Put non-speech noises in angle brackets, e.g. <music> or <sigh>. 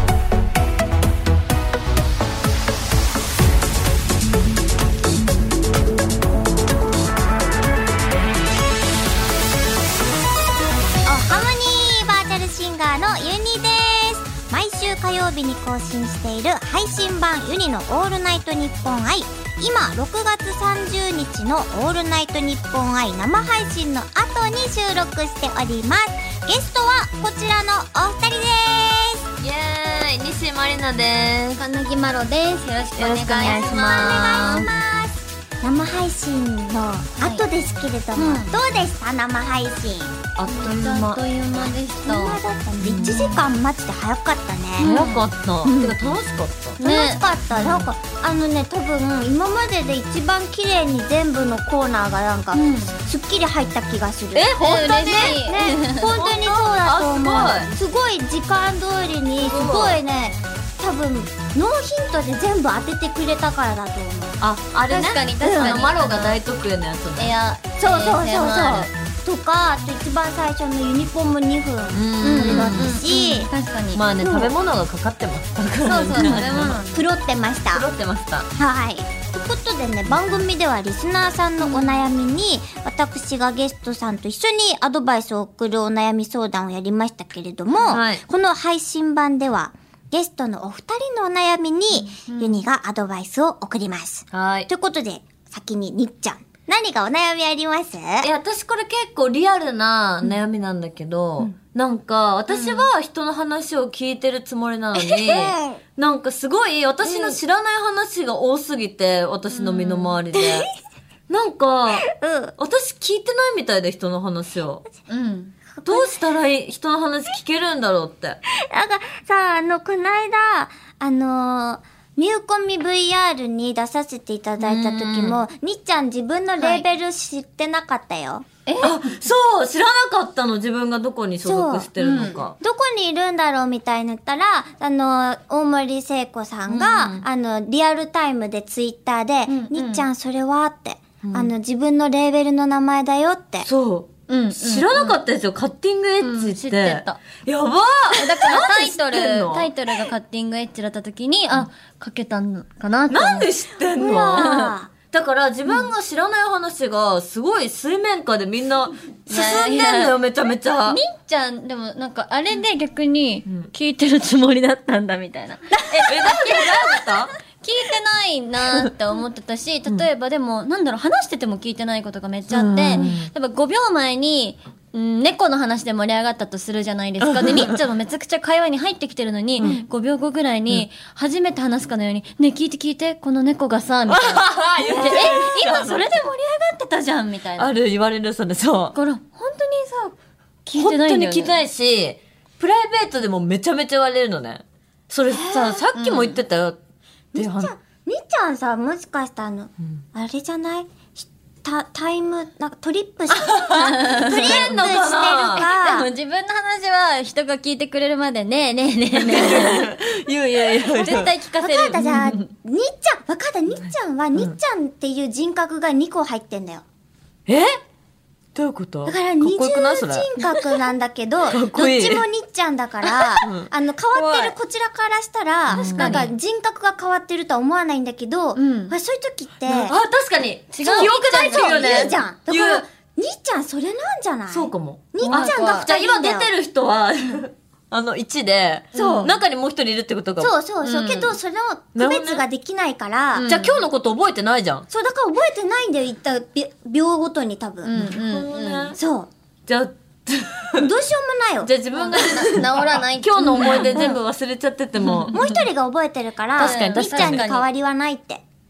おハモニーバーチャルシンガーのユニです毎週火曜日に更新している配信版ユニの「オールナイトニッポン愛」今6月30日の「オールナイトニッポン愛」生配信の後に収録しておりますゲストはこちらのお二人ですイエーイ西まりなです金木まろです。よろしくお願いします。よろしくお願お願いします生配信の後ですけれども、はいうんどうでした生配信あっというあ間っという間でしそんなだた。ったね1時間待ちで早かったね、早かった、うんてか楽しかったね楽しかった、なんかあのね多分今までで一番綺麗に全部のコーナーがなんか、うんすっきり入った気がするえ本当に嬉しいね、本当にそうだと思あうすごい時間通りにすごいね多分ノーヒントで全部当ててくれたからだと思うああれね確かに確かにあのマロが大得意なやつねエア、そうそうそう ASMR そうとかあと一番最初のユニフォーム2分うんだったしうん確かに。まあねうん食べ物がかかってましたかそらうそう、ね食べ物。プロってました揃ってましたはい。ということでね番組ではリスナーさんのお悩みに私がゲストさんと一緒にアドバイスを送るお悩み相談をやりましたけれども、はいこの配信版ではゲストのお二人のお悩みにユニがアドバイスを送ります。はいということで先ににっちゃん何がお悩みありますいや私これ結構リアルな悩みなんだけど、なんか私は人の話を聞いてるつもりなのに、なんかすごい私の知らない話が多すぎて、私の身の回りで。なんか、うん私聞いてないみたいで人の話を。うん。どうしたらいい人の話聞けるんだろうって。なんかさ、あの、この間、あのー、ミューコミ VR に出させていただいた時も、にっちゃん自分のレーベル知ってなかったよ。あ、そう知らなかったの自分がどこに所属してるのか。どこにいるんだろうみたいになったら、あの、大森聖子さんが、あの、リアルタイムでツイッターで、うんにっちゃんそれはって、あの、自分のレーベルの名前だよって。そう。うん。知らなかったですよ、カッティングエッジって。うん知ってたやばっうんだからタイトなんで知ってんのル、タイトルがカッティングエッジだった時に、あ、かけたんかなって思う。なんで知ってんうのわだから自分が知らない話がすごい水面下でみんな進んでんのよめちゃめちゃみ。っちゃん、でもなんかあれで逆に聞いてるつもりだったんだみたいな。え、だって違うこ聞いてないなって思ってたし、例えばでも、なんだろう、話してても聞いてないことがめっちゃあって、例えば5秒前に、うん猫の話で盛り上がったとするじゃないですか。で、みっちゃんもめちゃくちゃ会話に入ってきてるのに、5秒後ぐらいに、初めて話すかのように、ねえ、聞いて聞いて、この猫がさ、みたいな。と <laughs> 言っでてえ、今それで盛り上がってたじゃん、みたいな。あだる言われるそれそう。から、本当にさ、聞い本てない当んだによ、ね。聞いてないし、プライベートでもめちゃめちゃ言われるのね。それさ、さっきも言ってたよっていう話。にっちゃんさ、もしかしたらあの、あれじゃないひタタイム、なんかトリップし、トリップしてるのかでかも。自分の話は人が聞いてくれるまでねえねえねえね <laughs> 言う言う言う言えう絶対聞かせる。わかったじゃあ、にっちゃん、わかった、にっちゃんは、にっちゃんっていう人格が2個入ってんだよ。えどういうことだからかっ二重こよくないそれ。人格なんだけ <laughs> ど、どっっこいいちもにっちゃんだから、あの、変わってるこちらからしたら、なんか人格が変わってるとは思わないんだけど、んまあそういう時って、あ、確かに違う。記憶ないってそ、いううね。言うじゃん。だか言らう、にっちゃんそれなんじゃないそうかも。にっちゃんがじゃあ2人今だ出よてる人は、 <laughs> あの1で、そう中にもう一人いるってことかも。そうそうそう。うんけど、その区別ができないから、じゃあ今日のこと覚えてないじゃん。そう、だから覚えてないんだよ、言ったび秒ごとに多う分。んうん。そう。じゃあ、どうしようもないよじ。ゃあ自分が <laughs> 治らない今日の思い出全部忘れちゃってても。もう一人が覚えてるから、確かみっに確ちかゃんにに変わりはないって。